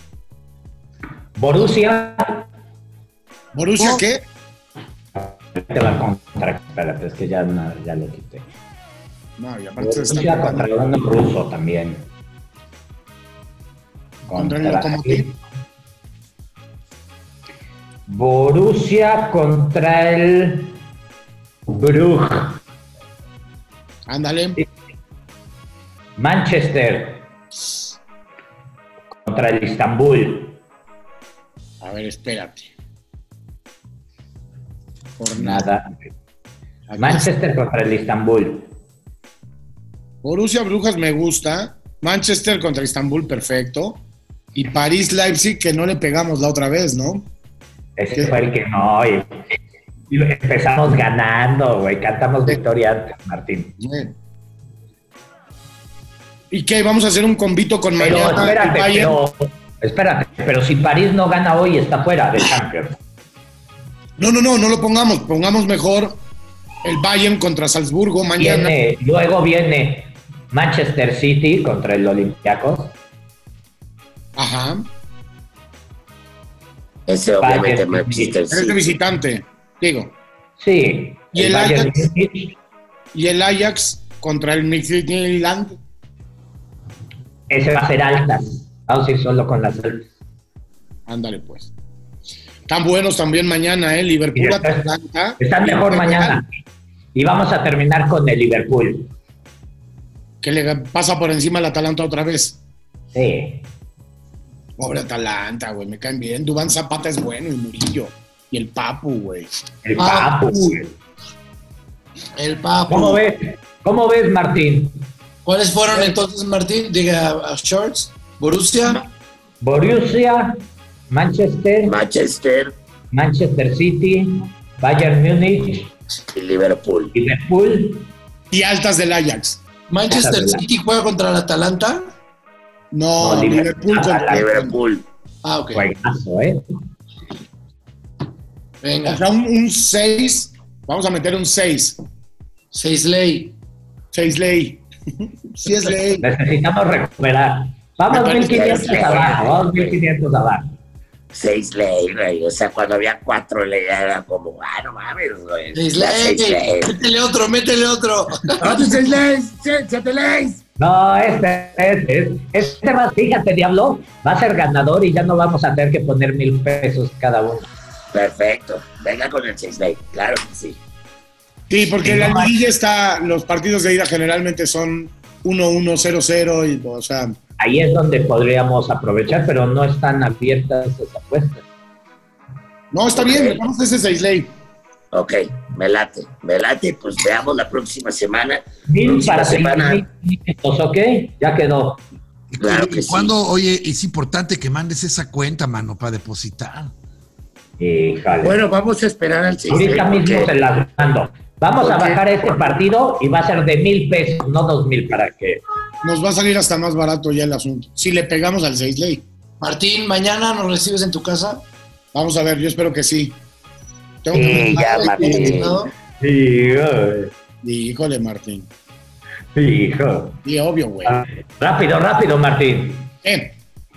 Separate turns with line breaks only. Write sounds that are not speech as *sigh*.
Borussia.
¿Borussia qué?
Te va contra. Espérate, es que ya, no- ya lo quité.
No, y aparte está
Borussia contra uno ruso también.
Contra el Lokomotiv.
Borussia contra el Brugge.
Ándale.
Manchester contra el Istambul.
A ver, espérate. Por
Nada.
Aquí.
Manchester contra el Istambul.
Borussia Brujas me gusta. Manchester contra Istambul, perfecto. Y París Leipzig, que no le pegamos la otra vez, ¿no?
Ese
¿Qué?
fue el que no. y- y empezamos ganando, güey. Cantamos victoria antes, Martín.
Bien. ¿Y qué? ¿Vamos a hacer un convito con
Pero
mañana?
espérate,
y Bayern?
pero, espérate, pero si París no gana hoy, está fuera de Champions.
No, no, no, no lo pongamos. Pongamos mejor el Bayern contra Salzburgo mañana.
Viene- luego viene Manchester City contra el Olympiacos.
Ajá.
Ese obviamente
Bayern.
me existe.
Eres de Este visitante, digo.
Sí.
¿Y el
Bayern
Ajax?
Múnich.
Y el Ajax contra el Midtjylland.
Ese va a ser altas. Vamos a ir solo con las altas.
Ándale, pues. Tan buenos también mañana, ¿eh? Liverpool,
Mira, estás-
Atlanta.
Están mejor mañana. Y vamos a terminar con el Liverpool.
Que le pasa por encima al Atalanta otra vez.
Sí.
Pobre Atalanta, güey, me caen bien. Dubán Zapata es bueno y Murillo. Y el Papu, güey.
El
Ah,
Papu.
El Papu.
¿Cómo ves? ¿Cómo ves, Martín?
¿Cuáles fueron entonces, Martín? Diga, a Shorts, Borussia,
Borussia, Manchester,
Manchester
Manchester City, Bayern Múnich,
y Liverpool.
Liverpool.
Y altas del Ajax.
Manchester
Esa es
City juega contra el Atalanta.
No,
No,
Liverpool
Liverpool.
con-
Liverpool.
Ah, ok.
Juegazo, ¿eh?
O
Venga.
sea, un 6. Vamos a meter un 6.
Seis ley.
6 ley. Sí es ley.
Necesitamos recuperar. Vamos
Me parece
1500
que-
abajo, vamos 1500 abajo.
Seis ley, güey. O sea, cuando había cuatro ley era como, ah, no mames, güey.
Seis
Ya
ley.
seis ley.
Métele otro, métele otro. *laughs*
¡Ah, tú seis leyes! ¡Se se te leyes!
No, este, este, este va, fíjate, Diablo, va a ser ganador y ya no vamos a tener que poner mil pesos cada uno.
Perfecto. Venga con el seis ley. Claro que sí.
Sí, porque la liguilla está. Los partidos de ida generalmente son 1-1, 0-0. Y, o sea,
Ahí es donde podríamos aprovechar, pero no están abiertas esas apuestas.
no, está
Ok.
bien. Vamos a ese 6 ley.
Ok, me late. Me late. Pues veamos la próxima semana.
Mil
Próxima
para
semana.
1500, ¿ok? Ya quedó.
Claro que
¿Y
sí.
cuándo, oye, es importante que mandes esa cuenta, mano, para depositar?
Híjale.
Bueno, vamos a esperar al 6
Ahorita
¿por
mismo
qué?
se las mando. Vamos a
¿Por qué?
bajar este partido y va a ser de mil pesos, no dos mil, para que.
Nos va a salir hasta más barato ya el asunto. Si le pegamos al 6 ley.
Martín, mañana nos recibes en tu casa.
Vamos a ver, yo espero que sí. Tengo que-
Sí, ya, Ah, Martín.
¿no?
Híjole, Martín.
hijo.
Y obvio, güey.
Ah, Rápido, rápido, Martín.
Eh,